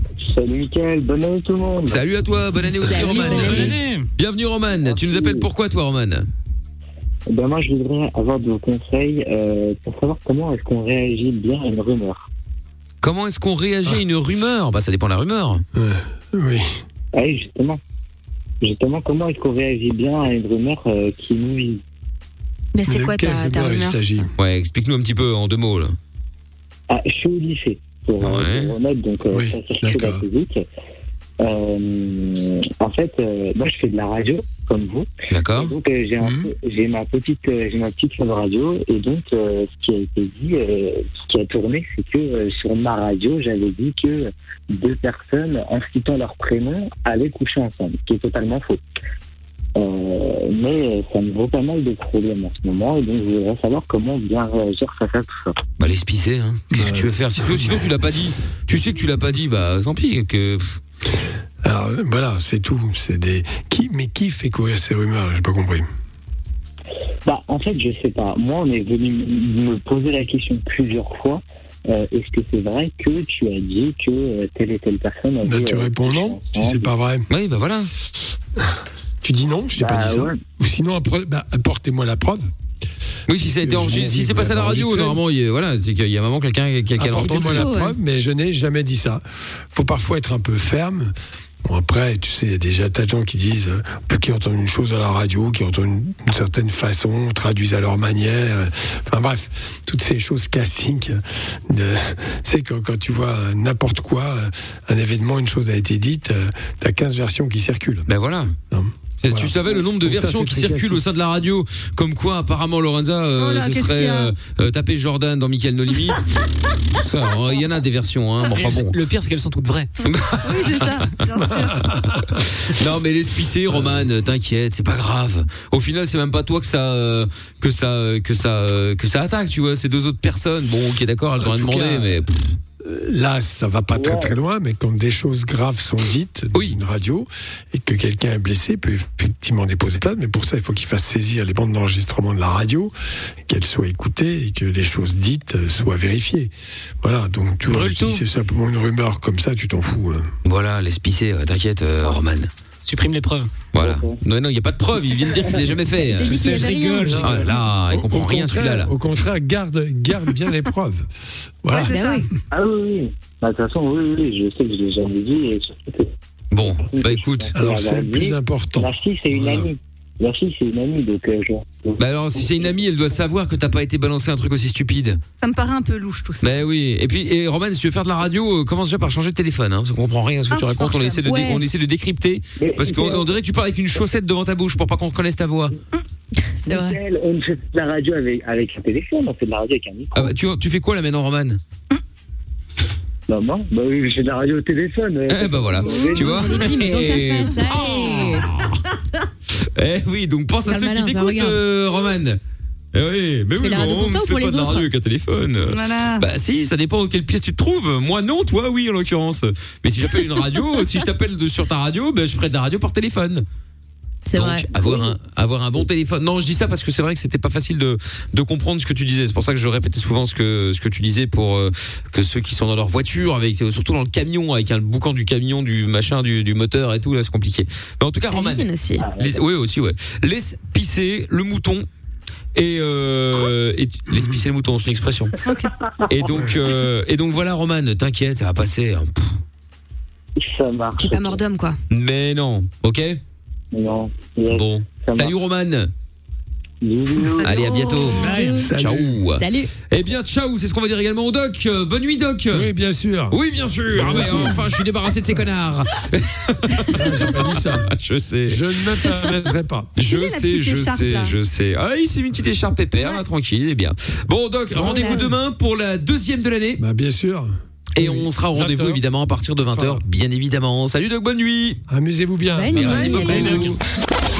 Salut Mickaël, bonne année tout le monde. Salut à toi, bonne année aussi Salut, Roman. bonne année. Bienvenue Roman. Tu nous appelles pourquoi toi Roman Eh Ben moi je voudrais avoir de vos conseils euh, pour savoir comment est-ce qu'on réagit bien à une rumeur. Comment est-ce qu'on réagit à une rumeur Bah ça dépend de la rumeur. oui. Ah Oui justement. Justement comment est-ce qu'on réagit bien à une rumeur euh, qui nous nuit Mais c'est quoi ta, ta rumeur Ouais, explique-nous un petit peu en deux mots là. Ah, je suis au lycée, pour, euh, pour remettre, donc euh, ça, c'est sur la physique. Euh, en fait, euh, moi je fais de la radio, comme vous. D'accord. Donc euh, j'ai un peu- j'ai ma petite euh, j'ai ma petite web radio et donc euh, ce qui a été dit, euh, ce qui a tourné, c'est que euh, sur ma radio j'avais dit que deux personnes en citant leur prénom allaient coucher ensemble, ce qui est totalement faux. Euh, mais euh, ça me vaut pas mal de problèmes en ce moment et donc je voudrais savoir comment bien réagir face à tout ça. Bah laisse pisser, hein. Qu'est-ce que tu veux faire si tu, sinon, tu l'as pas dit. Tu sais que tu l'as pas dit, bah tant pis. Que... Alors euh, voilà, c'est tout. C'est des. Qui, mais qui fait courir ces rumeurs J'ai pas compris. Bah, en fait, je sais pas. Moi, on est venu m- me poser la question plusieurs fois. Euh, Est-ce que c'est vrai que tu as dit que euh, telle et telle personne avait. Bah, tu euh, réponds non, si c'est pas vrai. Oui, bah voilà. Tu dis non, je t'ai pas Bah, dit ça. ouais. Ou sinon, après, bah, apportez-moi la preuve. Oui, si ça a été enregistré, si c'est passé à la radio, normalement, il y a- voilà, c'est qu'il y a un moment quelqu'un qui a qui a Apportez-moi l'entendu. la preuve, mais je n'ai jamais dit ça. faut parfois être un peu ferme. Bon, après, tu sais, il y a déjà tas de gens qui disent, euh, puis qui entendent une chose à la radio, qui entendent une, une certaine façon, traduisent à leur manière. euh, Enfin bref, toutes ces choses classiques. euh, de- Tu sais, quand, quand tu vois euh, n'importe quoi, euh, un événement, une chose a été dite, tu as 15 versions qui circulent. Ben voilà. Et Tu savais le nombre de Donc ça, versions c'est qui très circulent au classique. sein de la radio, comme quoi apparemment Lorenza euh, Oh là, se qu'est-ce qu'il serait y a euh, euh, tapé Jordan dans Michael No Limit. Ça, alors, Il y en a des versions, hein, mais enfin bon. Le pire, c'est qu'elles sont toutes vraies. Non mais laisse Euh. pisser, Roman, t'inquiète, c'est pas grave. Au final, c'est même pas toi que ça euh, que ça euh, que ça euh, que ça attaque, tu vois, c'est deux autres personnes. Bon, OK, d'accord, elles ont rien tout demandé cas, mais pff, Là, ça va pas très très loin, mais quand des choses graves sont dites dans une radio et que quelqu'un est blessé, il peut effectivement déposer plainte, mais pour ça, il faut qu'il fasse saisir les bandes d'enregistrement de la radio, qu'elles soient écoutées et que les choses dites euh, soient vérifiées. Voilà, donc tu vois, si c'est simplement une rumeur comme ça, tu t'en fous. hein. voilà, laisse pisser, euh, t'inquiète, euh, Roman. Supprime les preuves. Voilà. Non, non, il n'y a pas de preuve. Il vient de dire qu'il l'a jamais fait. T'as dit qu'il Je avait rien. rigole, je Ah là là, il Au- comprend au rien contraire- celui-là. là. Au contraire, garde, garde bien les preuves. Voilà. Ah oui, oui. Bah, de toute façon, oui, oui, je sais que je l'ai jamais dit. Et surtout que- Bon, bah écoute. Alors, c'est le plus important. La fille, c'est une amie. La fille, c'est une amie, donc euh, genre. Bah alors, si c'est une amie, elle doit savoir que t'as pas été balancé un truc aussi stupide. Ça me paraît un peu louche tout ça. Bah oui. Et puis, et Roman, si tu veux faire de la radio, euh, commence déjà par changer de téléphone. Hein, parce qu'on comprend rien à ce que tu racontes. On essaie de, dé- Ouais. on essaie de décrypter. Parce qu'on on dirait que tu parles avec une chaussette devant ta bouche pour pas qu'on reconnaisse ta voix. C'est vrai. On ne fait pas de la radio avec, avec un téléphone, on fait de la radio avec un micro. Ah bah, tu, tu fais quoi là maintenant, Roman Bah, moi, bah, oui, j'ai de la radio au téléphone. euh. Eh bah voilà. Oh, Tu vois Et- Eh oui, donc pense à Faire le ceux qui malin, ça t'écoutent, regarde. euh, Roman. Eh oui, mais Fais oui, mais la radio on pour ne toi ou fait pour pas les de la autres radio avec un téléphone. Voilà. Bah si, ça dépend auquel pièce tu te trouves. Moi non, toi oui en l'occurrence. Mais si j'appelle une radio, si je t'appelle de- sur ta radio, ben, je ferai de la radio par téléphone. C'est Donc, vrai. Avoir un, avoir un bon téléphone. Non, je dis ça parce que c'est vrai que c'était pas facile de, de comprendre ce que tu disais. C'est pour ça que je répétais souvent ce que, ce que tu disais pour euh, que ceux qui sont dans leur voiture, avec, euh, surtout dans le camion, avec un boucan du camion, du machin, du, du moteur et tout, là, c'est compliqué. Mais en tout cas, Roman. L'usine aussi. Laisse- ouais, aussi, ouais. Laisse pisser le mouton. Et, euh, et tu- laisse pisser le mouton, c'est une expression. Et donc, euh, et donc voilà, Roman, t'inquiète, ça va passer. hein. Pff, Ça marche. Tu es pas mort d'homme, quoi. Mais non, ok Non. Bon. Salut, Roman. Allez, à bientôt. Bye. Salut. Ciao. Salut. Eh bien, ciao, c'est ce qu'on va dire également au doc. Euh, Bonne nuit, doc. Oui, bien sûr. Ah, Oui, bien sûr. Ah, mais enfin, je suis débarrassé de ces connards. J'ai pas dit ça. Je sais. Je ne me permettrai pas. Je sais, je écharpe, sais, là je sais. Ah, il s'est mis une petite écharpe pépère, là, tranquille, eh bien. Bon, Doc, rendez-vous demain pour la deuxième de l'année. Bah, bien sûr. Et on sera au rendez-vous, évidemment, à partir de 20h, bien évidemment. Salut, Doc, bonne nuit. Amusez-vous bien. Bonne Merci nuit. beaucoup.